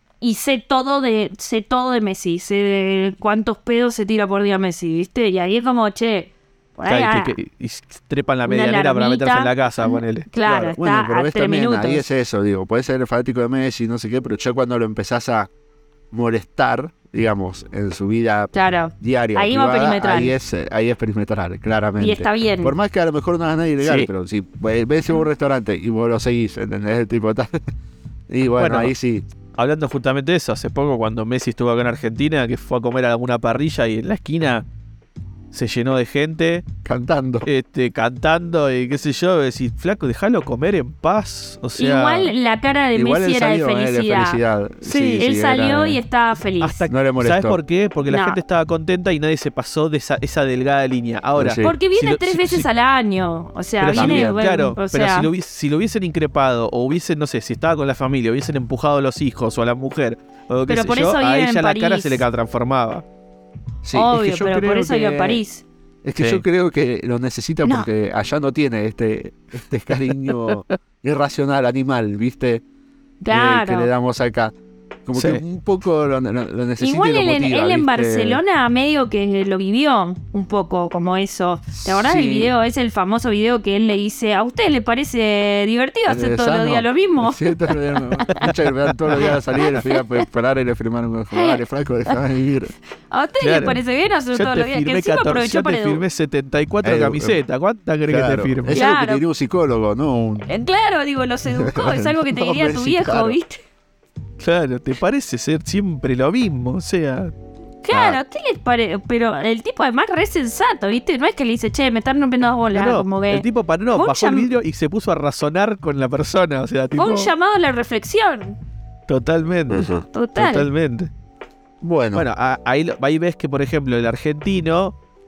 Y sé todo de sé todo de Messi, sé de cuántos pedos se tira por día Messi, ¿viste? Y ahí es como, che, por ahí, Claro, ah, y, que- y trepan la medianera para meterse en la casa, ponele. claro, está Bueno, pero a ves tres también, minutos. ahí es eso, digo, puedes ser fanático de Messi, no sé qué, pero ya cuando lo empezás a molestar, digamos, en su vida Claro, diaria, Ahí va perimetral. ahí es, ahí es perimetral, claramente. y está bien. Por más que a lo mejor no hagas nada ilegal, Sí. pero si ves un restaurante y vos lo seguís, ¿entendés? El tipo tal. Y bueno, Bueno. ahí sí. Hablando justamente de eso, hace poco cuando Messi estuvo acá en Argentina, que fue a comer a alguna parrilla y en la esquina se llenó de gente Cantando. este, cantando y qué sé yo, decir, flaco, déjalo comer en paz. O sea, Igual la cara de Messi era de eh, felicidad. felicidad. Sí, él sí, salió era- y estaba feliz. hasta No le molestó. ¿Sabes por qué? Porque la No. gente estaba contenta y nadie se pasó de esa, esa delgada línea. Ahora, Sí. Porque viene si lo- tres si- veces si- al año. O sea, viene. también, bueno, claro, o pero sea, si lo, hubies- si lo hubiesen increpado o hubiesen, no sé, si estaba con la familia, hubiesen empujado a los hijos o a la mujer, o qué Pero sé por yo, eso a vive en ella la cara París. se le transformaba. Sí, obvio, es que yo pero por eso iba a París. Es que Sí. yo creo que lo necesita No. porque allá no tiene este, este cariño irracional, animal, ¿viste? Claro. Que, le damos acá. Como Sí. que un poco lo, lo- lo necesita Igual y lo él, en- motiva, él en. Barcelona medio que lo vivió un poco como eso. ¿Te acordás Sí. del video? Es el famoso video que él le dice, ¿a usted le parece divertido hacer Eh, todos los días lo mismo? Sí, todos los días, muchas que me dan todos los días a salir, le fui a esperar y le firmaron un juego. Dale, Franco, déjame vivir. ¿A usted le Claro. parece bien hacer Yo todos te los días? Que encima 14, aprovechó yo para te edu- firmé 74 Edu- camisetas. ¿Cuántas crees que Claro. te firme? Es algo que Claro. te diría un psicólogo, no un... Eh, Claro, digo, los educó, es algo que te No, diría tu sí, viejo, claro. ¿viste? Claro, te parece ser siempre lo mismo. O sea, Claro, ¿qué les parece? Pero el tipo además re sensato, ¿viste? No es que le dice, che, me están rompiendo las bolas, no, no, como que... el tipo paró, no, bajó el vidrio y se puso a razonar con la persona. O sea, tipo, Fue un llamado a la reflexión, totalmente. total. Totalmente. Bueno, Bueno, ahí, ves que, por ejemplo, el argentino,